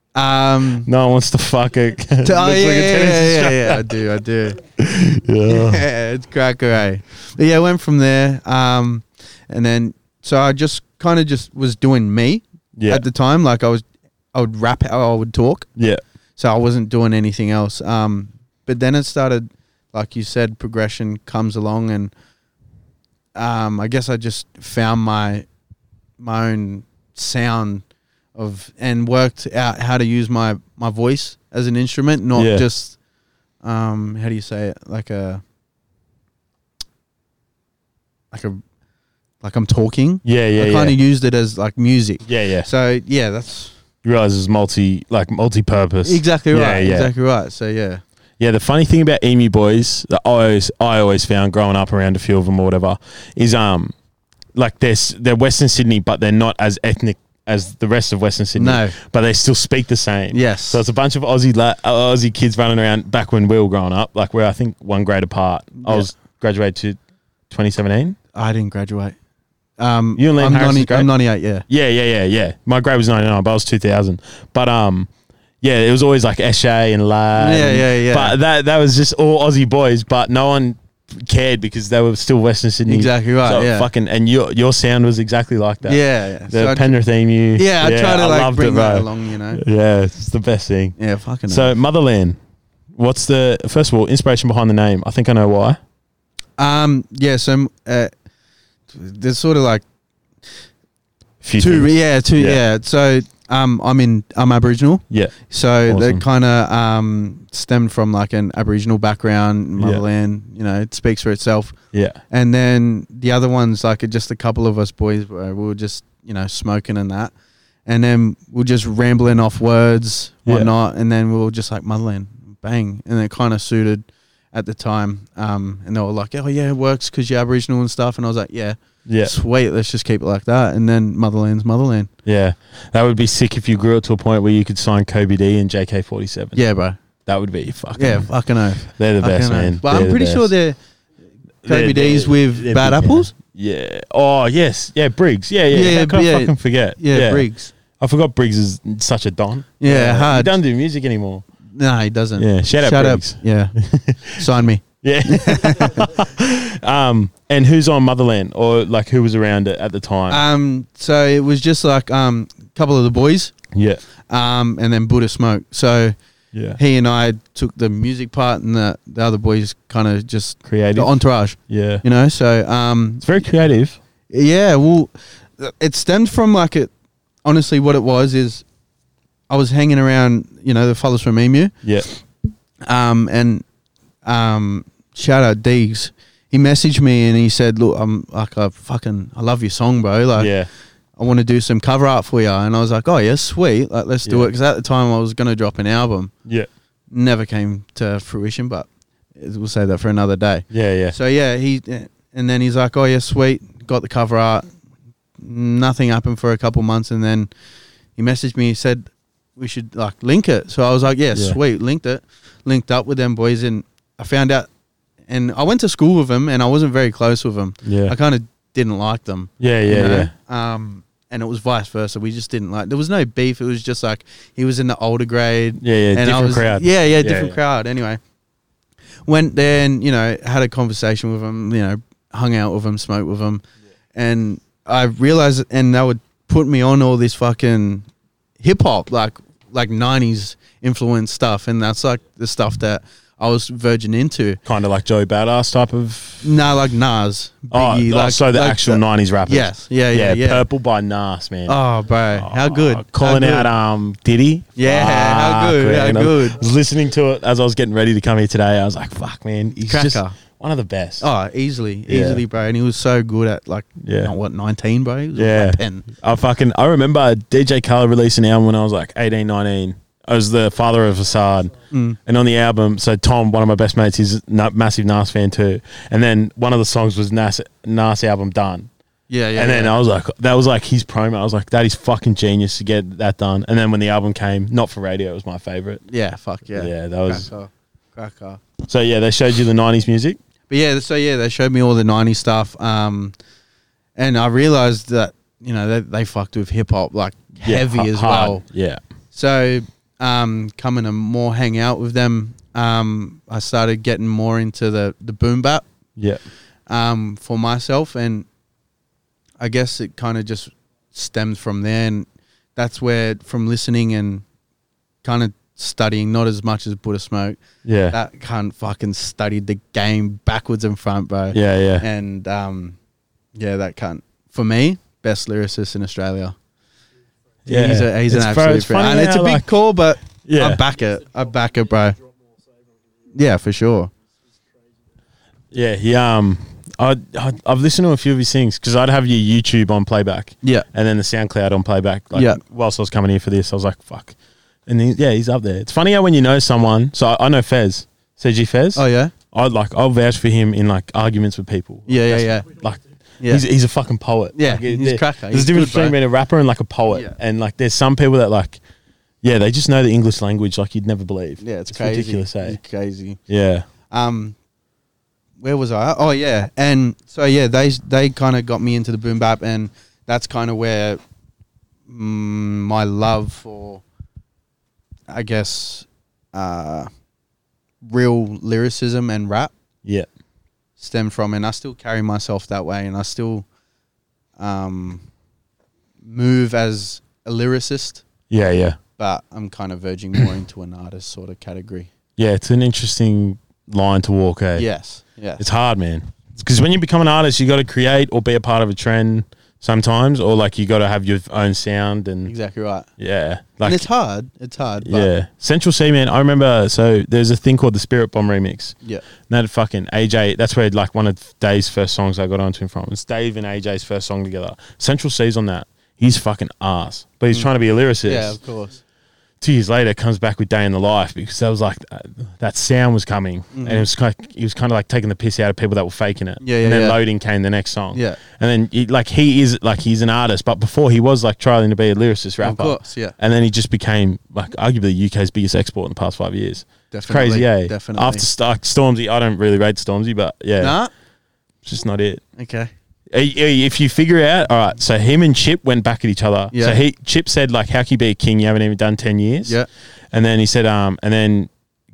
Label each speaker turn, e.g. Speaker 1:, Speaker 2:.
Speaker 1: Um.
Speaker 2: No one wants to fuck it. Looks
Speaker 1: oh
Speaker 2: like a
Speaker 1: yeah,
Speaker 2: tennis
Speaker 1: yeah, yeah,
Speaker 2: instructor.
Speaker 1: yeah, I do, I do.
Speaker 2: Yeah.
Speaker 1: yeah, it's cracker, eh? But yeah, I went from there. Um, and then so I just kind of just was doing me
Speaker 2: Yeah.
Speaker 1: at the time. Like I was, I would rap how I would talk,
Speaker 2: yeah.
Speaker 1: so I wasn't doing anything else. Um, but then it started, like you said, progression comes along, and um, I guess I just found my my own sound of and worked out how to use my my voice as an instrument, not
Speaker 2: Yeah.
Speaker 1: just um, how do you say it, like a like a like I'm talking.
Speaker 2: Yeah. Yeah.
Speaker 1: I
Speaker 2: yeah.
Speaker 1: kind of used it as like music.
Speaker 2: yeah. Yeah.
Speaker 1: So yeah, that's
Speaker 2: You realize it's multi, like multi-purpose.
Speaker 1: exactly
Speaker 2: Yeah,
Speaker 1: right.
Speaker 2: yeah.
Speaker 1: Exactly right. So yeah.
Speaker 2: Yeah, the funny thing about Emu Boys that I always I always found growing up around a few of them or whatever is um like they're s- they're Western Sydney, but they're not as ethnic as the rest of Western Sydney.
Speaker 1: No.
Speaker 2: but they still speak the same.
Speaker 1: Yes.
Speaker 2: So it's a bunch of Aussie la- uh, Aussie kids running around back when we were growing up, like we're I think one grade apart. I
Speaker 1: Yeah.
Speaker 2: was graduated to 2017.
Speaker 1: I didn't graduate. Um,
Speaker 2: You and Liam
Speaker 1: I'm,
Speaker 2: Harris is
Speaker 1: 90
Speaker 2: great.
Speaker 1: I'm 98, yeah.
Speaker 2: Yeah, yeah, yeah, yeah. My grade was 99, but I was 2000. But um, yeah, it was always like Eshe and Lad.
Speaker 1: Yeah,
Speaker 2: and-
Speaker 1: yeah, yeah.
Speaker 2: But that that was just all Aussie boys, but no one cared because they were still Western Sydney.
Speaker 1: Exactly right,
Speaker 2: So
Speaker 1: yeah.
Speaker 2: Fucking, and your your sound was exactly like that.
Speaker 1: Yeah. yeah.
Speaker 2: The
Speaker 1: So I-
Speaker 2: Penrith emu.
Speaker 1: yeah, I try to like
Speaker 2: loved
Speaker 1: bring
Speaker 2: it,
Speaker 1: that
Speaker 2: bro.
Speaker 1: along, you know.
Speaker 2: Yeah, it's the best thing.
Speaker 1: Yeah, fucking.
Speaker 2: So Motherland, what's the first of all inspiration behind the name? I think I know why.
Speaker 1: hell. um, yeah. So uh, there's sort of like
Speaker 2: Few
Speaker 1: two,
Speaker 2: things.
Speaker 1: yeah, two,
Speaker 2: Yeah.
Speaker 1: yeah. So um, I'm in, I'm Aboriginal,
Speaker 2: yeah,
Speaker 1: so
Speaker 2: Awesome.
Speaker 1: that kind of um stemmed from like an Aboriginal background, motherland. You know, it speaks for itself.
Speaker 2: yeah,
Speaker 1: And then the other ones, like just a couple of us boys, were- we were just you know smoking and that, and then we are just rambling off words,
Speaker 2: Yeah.
Speaker 1: whatnot, and then we were just like motherland, bang, and it kind of suited at the time. Um, and they were like, oh yeah, it works because you're Aboriginal and stuff, and I was like, yeah,
Speaker 2: yeah.
Speaker 1: sweet, let's just keep it like that. And then motherland's motherland,
Speaker 2: Yeah, that would be sick if you grew it to a point where you could sign Kobe D and JK forty seven.
Speaker 1: yeah, bro,
Speaker 2: that would be fucking.
Speaker 1: yeah, fucking oath.
Speaker 2: they're the best,
Speaker 1: Fucking oath.
Speaker 2: man.
Speaker 1: But
Speaker 2: They're
Speaker 1: I'm
Speaker 2: the
Speaker 1: pretty sure
Speaker 2: best.
Speaker 1: they're
Speaker 2: They're-
Speaker 1: Kobe D's
Speaker 2: they're-
Speaker 1: with
Speaker 2: they're
Speaker 1: bad
Speaker 2: big,
Speaker 1: apples.
Speaker 2: Yeah. Oh yes, yeah, Briggs. Yeah, yeah.
Speaker 1: Yeah,
Speaker 2: How can
Speaker 1: yeah.
Speaker 2: I fucking forget?
Speaker 1: Yeah, Briggs.
Speaker 2: I forgot Briggs is such a don.
Speaker 1: Yeah,
Speaker 2: he
Speaker 1: hard.
Speaker 2: doesn't do music anymore.
Speaker 1: No, he doesn't.
Speaker 2: Yeah, shout out
Speaker 1: Shout
Speaker 2: Briggs.
Speaker 1: Yeah, sign me.
Speaker 2: Yeah. um, and who's on Motherland or like who was around it at the time?
Speaker 1: Um, so it was just like um, a couple of the boys,
Speaker 2: yeah.
Speaker 1: um, and then Buddha Smoke. So
Speaker 2: Yeah.
Speaker 1: he and I took the music part, and the, the other boys kind of just
Speaker 2: Creative.
Speaker 1: the entourage,
Speaker 2: yeah.
Speaker 1: you know. So um,
Speaker 2: It's very creative.
Speaker 1: yeah, well, it stemmed from like it. Honestly, what it was is I was hanging around, you know, the fellas from Emu,
Speaker 2: Yeah.
Speaker 1: um, and um, shout out Deegs. He messaged me and he said, "Look, I'm like I fucking I love your song, bro. Like,
Speaker 2: Yeah.
Speaker 1: I want to do some cover art for you. And I was like, oh, yeah, sweet. Like, let's do
Speaker 2: Yeah.
Speaker 1: it. Because at the time I was going to drop an album.
Speaker 2: Yeah.
Speaker 1: Never came to fruition, but we'll save that for another day.
Speaker 2: Yeah. Yeah.
Speaker 1: So, yeah, he, and then he's like, oh, yeah, sweet. Got the cover art. Nothing happened for a couple months. And then he messaged me, he said, we should like link it. So I was like, yeah,
Speaker 2: Yeah.
Speaker 1: sweet. Linked it. Linked up with them boys. And I found out, and I went to school with them and I wasn't very close with them.
Speaker 2: Yeah.
Speaker 1: I kind of didn't like them
Speaker 2: Yeah. Yeah.
Speaker 1: you know?
Speaker 2: Yeah.
Speaker 1: Um, and it was vice versa. We just didn't like. There was no beef. It was just like he was in the older grade,
Speaker 2: Yeah. Yeah.
Speaker 1: and I
Speaker 2: Different
Speaker 1: was
Speaker 2: crowd.
Speaker 1: yeah, yeah,
Speaker 2: Yeah,
Speaker 1: different
Speaker 2: yeah.
Speaker 1: crowd. Anyway, went there and you know had a conversation with him. You know, hung out with him, smoked with him, and I realized, and they would put me on all this fucking hip hop, like like nineties influence stuff, and that's like the stuff that I was verging into.
Speaker 2: Kind of like Joe Badass type of.
Speaker 1: Nah, like Nas,
Speaker 2: Oh,
Speaker 1: Biggie,
Speaker 2: like, so the actual 90s rappers.
Speaker 1: yes, yeah, yeah, yeah.
Speaker 2: Purple by Nas, man.
Speaker 1: Oh, bro, how good?
Speaker 2: Oh, calling
Speaker 1: how
Speaker 2: out
Speaker 1: good.
Speaker 2: um Diddy.
Speaker 1: Yeah, how
Speaker 2: Fuck,
Speaker 1: good, how
Speaker 2: man. I
Speaker 1: good.
Speaker 2: was listening to it as I was getting ready to come here today. I was like, fuck man, he's just
Speaker 1: Cracker.
Speaker 2: one of the best.
Speaker 1: Oh, easily,
Speaker 2: Yeah.
Speaker 1: easily, bro. And he was so good at like,
Speaker 2: Yeah.
Speaker 1: not what nineteen, bro. He was
Speaker 2: Yeah.
Speaker 1: like ten.
Speaker 2: I fucking I remember DJ Khaled released an album when I was like 18, 19. I was the father of Facade.
Speaker 1: Mm.
Speaker 2: And on the album, so Tom, one of my best mates, he's a massive Nas fan too. And then one of the songs was Nas, Nas album done.
Speaker 1: Yeah, yeah.
Speaker 2: and then
Speaker 1: yeah.
Speaker 2: I was like, that was like his promo. I was like, that is fucking genius to get that done. And then when the album came, not for radio, it was my favorite.
Speaker 1: yeah, fuck yeah,
Speaker 2: Yeah, that was-
Speaker 1: cracker, cracker.
Speaker 2: So yeah, they showed you the 90s music.
Speaker 1: But yeah, so yeah, they showed me all the nineties stuff, um, and I realized that you know they, they fucked with hip hop like
Speaker 2: Yeah,
Speaker 1: heavy
Speaker 2: ha-
Speaker 1: as
Speaker 2: hard.
Speaker 1: well.
Speaker 2: Yeah.
Speaker 1: So um, coming and more hang out with them, um, I started getting more into the the boom bap.
Speaker 2: Yeah.
Speaker 1: um, for myself, and I guess it kind of just stemmed from there, and that's where from listening and kind of studying, not as much as Buddha Smoke,
Speaker 2: Yeah.
Speaker 1: that kind fucking studied the game backwards and front, bro.
Speaker 2: yeah. Yeah.
Speaker 1: and um, yeah, that cunt for me, best lyricist in Australia.
Speaker 2: Yeah.
Speaker 1: he's, a, he's an
Speaker 2: It's fro-
Speaker 1: absolute
Speaker 2: it's
Speaker 1: friend,
Speaker 2: funny
Speaker 1: and it's a
Speaker 2: how,
Speaker 1: big
Speaker 2: like-
Speaker 1: call, but
Speaker 2: Yeah.
Speaker 1: I back it. I back it, bro. Yeah, for sure.
Speaker 2: Yeah. He, um, I, I, I've listened to a few of his things because I'd have your YouTube on playback
Speaker 1: Yeah,
Speaker 2: and then the SoundCloud on playback. Like,
Speaker 1: Yeah.
Speaker 2: Whilst I was coming here for this, I was like, fuck. And he, yeah, he's up there. It's funny how when you know someone, so I, I know Fez, CG Fez.
Speaker 1: Oh yeah,
Speaker 2: I'd like, I'll vouch for him in like arguments with people.
Speaker 1: yeah, yeah, yeah.
Speaker 2: Like,
Speaker 1: Yeah.
Speaker 2: He's, he's a fucking poet.
Speaker 1: Yeah,
Speaker 2: Like,
Speaker 1: he's
Speaker 2: there-
Speaker 1: cracker.
Speaker 2: There's
Speaker 1: He's
Speaker 2: a difference
Speaker 1: good, bro.
Speaker 2: between being a rapper and like a poet.
Speaker 1: Yeah.
Speaker 2: And like, there's some people that like, yeah, they just know the English language like you'd never believe.
Speaker 1: Yeah, it's, crazy.
Speaker 2: ridiculous, eh?
Speaker 1: It's crazy.
Speaker 2: Yeah,
Speaker 1: Um, where was I? Oh yeah, and so yeah, they they kind of got me into the boom bap, and that's kind of where mm, my love for, I guess, uh, real lyricism and rap
Speaker 2: yeah,
Speaker 1: stemmed from, and I still carry myself that way, and I still, um, move as a lyricist,
Speaker 2: yeah, yeah,
Speaker 1: but I'm kind of verging more into an artist sort of category.
Speaker 2: yeah. It's an interesting line to walk. Eh?
Speaker 1: Yes. Yeah.
Speaker 2: it's hard, man. Because when you become an artist, you got to create or be a part of a trend sometimes, or like you got to have your own sound and
Speaker 1: Exactly right.
Speaker 2: yeah,
Speaker 1: and
Speaker 2: like
Speaker 1: it's hard. It's hard. But yeah.
Speaker 2: yeah. Central C, man. I remember. So there's a thing called the Spirit Bomb remix.
Speaker 1: Yeah.
Speaker 2: And that fucking AJ, that's where like one of Dave's first songs I got onto him from. It's Dave and AJ's first song together. Central C's on that. He's fucking ass, but he's trying to be a lyricist.
Speaker 1: Mm. Yeah, of course.
Speaker 2: Two years later, comes back with Day in the Life because that was like uh, that sound was coming, and it was kind of, he was kind of like taking the piss out of people that were faking it.
Speaker 1: Mm. Yeah, yeah,
Speaker 2: And then
Speaker 1: yeah.
Speaker 2: Loading came the next song.
Speaker 1: Yeah.
Speaker 2: And then he, like he is like he's an artist, but before he was like trying to be a lyricist rapper.
Speaker 1: Of course, yeah.
Speaker 2: And then he just became like arguably UK's biggest export in the past five years. It's
Speaker 1: Definitely,
Speaker 2: crazy, eh?
Speaker 1: definitely.
Speaker 2: After Stark, Stormzy, I don't really rate Stormzy, but yeah,
Speaker 1: Nah?
Speaker 2: it's just not it.
Speaker 1: Okay.
Speaker 2: Eh, eh, If you figure out, all right, so him and Chip went back at each other.
Speaker 1: Yeah.
Speaker 2: So he Chip said like, "How can you be a king? You haven't even done ten years."
Speaker 1: Yeah.
Speaker 2: And then he said, um, and then